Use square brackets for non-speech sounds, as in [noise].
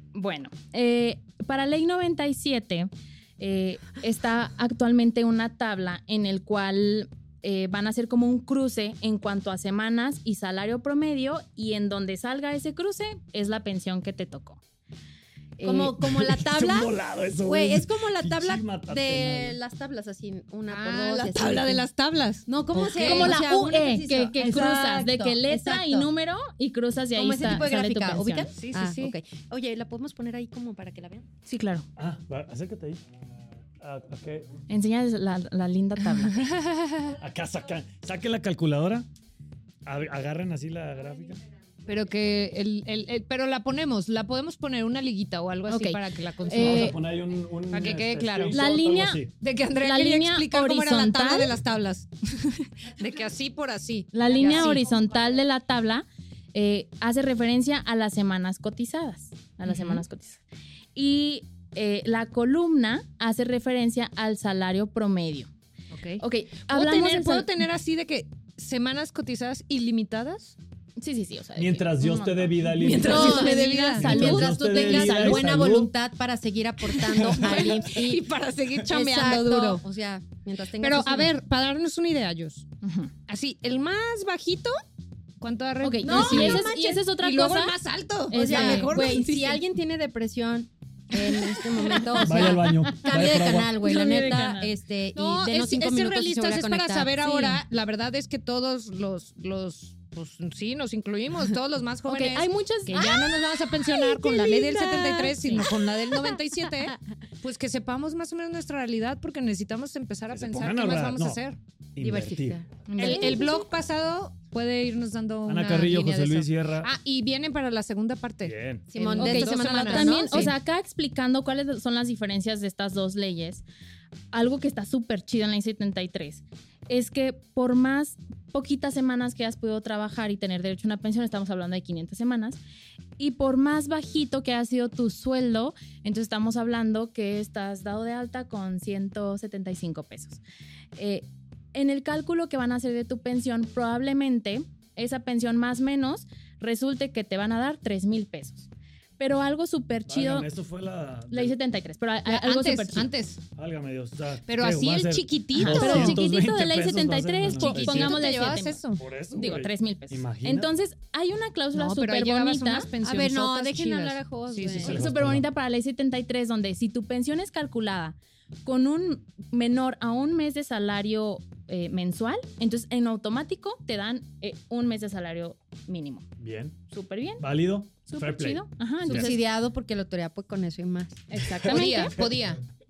Bueno, eh, para Ley 97 eh, está actualmente una tabla en el cual eh, van a hacer como un cruce en cuanto a semanas y salario promedio y en donde salga ese cruce es la pensión que te tocó. Eh, Como, como la Es un tabla. volado eso, Güey, es como la Pinche tabla matatena, de güey. las tablas, así, una por Ah, dos. y la así. tabla de las tablas. No, ¿cómo Ok. se como o la sea, E, un UE, ejercicio. que, que cruzas de Exacto, que letra y exacto. número y cruzas y ahí Como ese está- tipo de sale tu gráfica, pensión. ¿ubican? Sí, sí, Ah, sí. ok. Oye, ¿la podemos poner ahí como para que la vean? Sí, claro. Ah, va, acércate ahí. Ah, ok. Enseñas la, la linda tabla. [laughs] Acá sacan. Saquen la calculadora. A- Agarren así la gráfica. Pero que el, el- el- pero la ponemos, la podemos poner una liguita o algo así Ok. para que la Eh, consigamos. Vamos a poner ahí un, un, este, para que quede claro. screenshot, La algo línea- así. de que Andrea la quería línea explicar cómo era la tabla horizontal. de las tablas. [laughs] de que así por así. La Y línea así. horizontal de la tabla eh, hace referencia a las semanas cotizadas. A las Ujú. semanas cotizadas. Y eh, la columna hace referencia al salario promedio. Ok. Ok, ¿Puedo hablamos tener, del puedo sal- tener así de que semanas cotizadas ilimitadas? Sí, sí, sí. o sea, de que Mientras Dios un te dé montón. vida, Lili. Mientras Dios me dé vida, salud. Mientras tú Mientras te dé tengas vida y buena salud. voluntad para seguir [laughs] aportando al IMSS. Y Y para seguir chambeando Exacto, duro. O sea, mientras tengas Pero tus- a ver, para darnos una idea, Jos. Ujú. Así, el más bajito, ¿cuánto da Ok, recibido? y, esa es, y esa es otra y luego cosa. el más alto. es o sea, la- mejor Güey, no si existe. alguien tiene depresión en este momento, o Vaya sea, al baño. cambia vaya de por agua. canal, güey, la Cambia de neta, canal. este, No, y denos es, cinco es ser minutos y se realistas, vuelve a es para conectar. saber Sí. ahora. La verdad es que todos los, los, pues sí, nos incluimos, todos los más Ok, jóvenes. hay muchas. Ah, que ya no nos vamos a pensionar con la ley del 73, sino con la del 97, pues que sepamos más o menos nutra realidad porque necesitamos empezar a Que se pensar qué pongan a más hablar, vamos a no. hacer. Invertir. El, el blog pasado puede irnos dando Ana una Carrillo, línea José de Luis eso. Sierra. Ah, y vienen para la segunda parte. Bien. Simón, Ok, de esta dos semana a la otra, semanas. ¿no? También, Sí. o sea, acá explicando cuáles son las diferencias de estas dos leyes, algo que está súper chido en la ley 73 es que por más poquitas semanas que hayas podido trabajar y tener derecho a una pensión, estamos hablando de 500 semanas, y por más bajito que haya sido tu sueldo, entonces estamos hablando que estás dado de alta con 175 pesos. Eh, en el cálculo que van a hacer de tu pensión, probablemente esa pensión más menos resulte que te van a dar 3 mil pesos. Pero algo súper chido... Válgame, Esto fue la. Ley 73, pero a- a- Ya, Ah, algo súper antes, chido. antes. Válgame Dios. o sea, Pero ¿qué? así Va a el ser chiquitito. Pero el 220 chiquitito de ley pesos, va a ser 73, menos po- de Chiquitito pongámosle te llevabas 7,000. eso. 600. Por eso. Digo, güey. 3 mil pesos. Imagínate. Entonces, hay una cláusula No, pero ahí súper llegabas bonita. unas pensiones. A ver, no, todas dejen chidas. hablar a Jos, Sí, sí, güey. sí. Híjole, Súper bonita para la ley 73, donde si tu pensión es calculada con un menor a un mes de salario eh, mensual, entonces en automático te dan eh, un mes de salario mínimo. Bien. Súper bien, Válido. súper Fair play. chido. Ajá, entonces, Subsidiado porque la autoridad pues con eso [laughs] y más. Podía, exactamente. podía,